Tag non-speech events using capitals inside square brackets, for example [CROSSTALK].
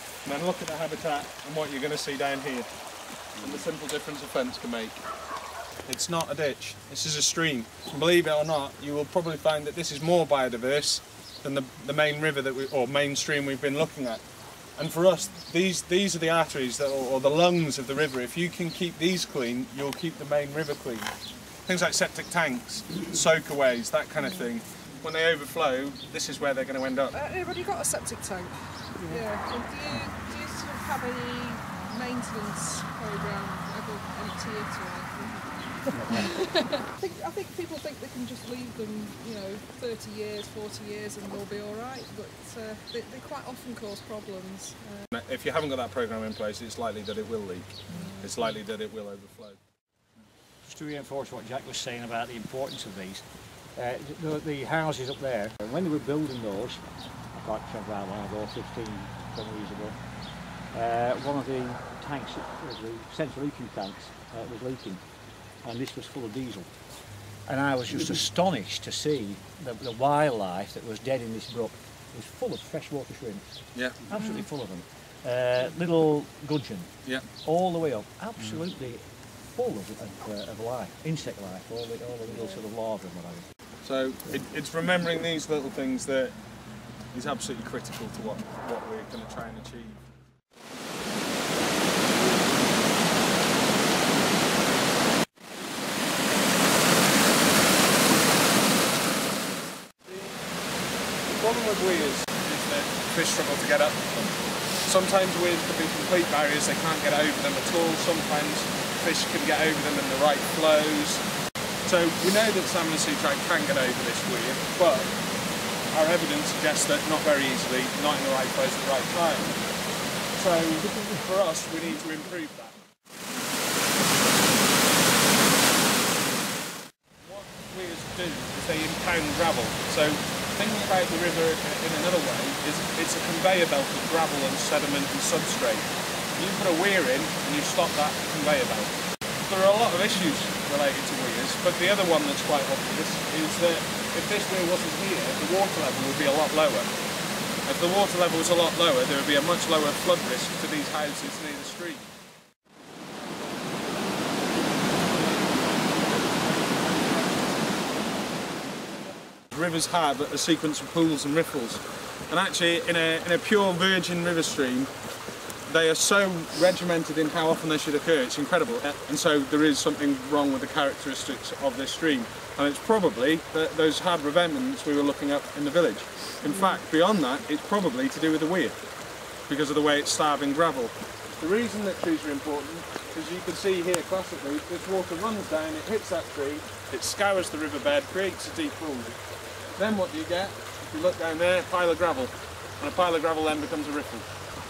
and then look at the habitat and what you're going to see down here, and the simple difference a fence can make. It's not a ditch, this is a stream. And believe it or not, you will probably find that this is more biodiverse than the, the main river that we, or main stream we've been looking at. And for us, these, these are the arteries that, or, or the lungs of the river. If you can keep these clean, you'll keep the main river clean. Things like septic tanks, soakaways, that kind of thing. When they overflow, this is where they're going to end up. Uh, everybody got a septic tank? Yeah. And do you, do you sort of have any maintenance programme ever empty it or [LAUGHS] I think I think people think they can just leave them, you know, 30 years, 40 years, and they'll be all right. But uh, they, they quite often cause problems. Uh, If you haven't got that programme in place, it's likely that it will leak. It's likely that it will overflow. Just to reinforce what Jack was saying about the importance of these, uh, the, the houses up there, when they were building those, I can't remember how long ago, 15, 20 years ago, uh, one of the tanks, the central heating tanks, uh, was leaking, and this was full of diesel. And I was just astonished to see the, the wildlife that was dead in this brook. It was full of freshwater shrimps, Yeah, absolutely full of them. Uh, little gudgeon, yeah. all the way up, absolutely full of, of, uh, of life, insect life, all the, all the little sort of larvae and whatever. So it, it's remembering these little things that is absolutely critical to what, what we're going to try and achieve. The problem with weirs is that fish struggle to get up. Sometimes weirs can be complete barriers, they can't get over them at all. Sometimes fish can get over them in the right flows. So we know that salmon and sea trout can get over this weir, but our evidence suggests that not very easily, not in the right place at the right time. So for us, we need to improve that. What weirs do is they impound gravel. So thinking about the river in another way is it's a conveyor belt of gravel and sediment and substrate. You put a weir in and you stop that conveyor belt. There are a lot of issues related to weirs, but the other one that's quite obvious is that if this weir wasn't here, the water level would be a lot lower. If the water level was a lot lower, there would be a much lower flood risk to these houses near the street. Rivers have a sequence of pools and riffles, and actually, in a, in a pure virgin river stream, they are so regimented in how often they should occur, it's incredible. And so there is something wrong with the characteristics of this stream. And it's probably those hard revetments we were looking at in the village. In fact, beyond that, it's probably to do with the weir, because of the way it's starving gravel. The reason that trees are important is you can see here classically, this water runs down, it hits that tree, it scours the riverbed, creates a deep pool. Then what do you get? If you look down there, pile of gravel. And a pile of gravel then becomes a riffle.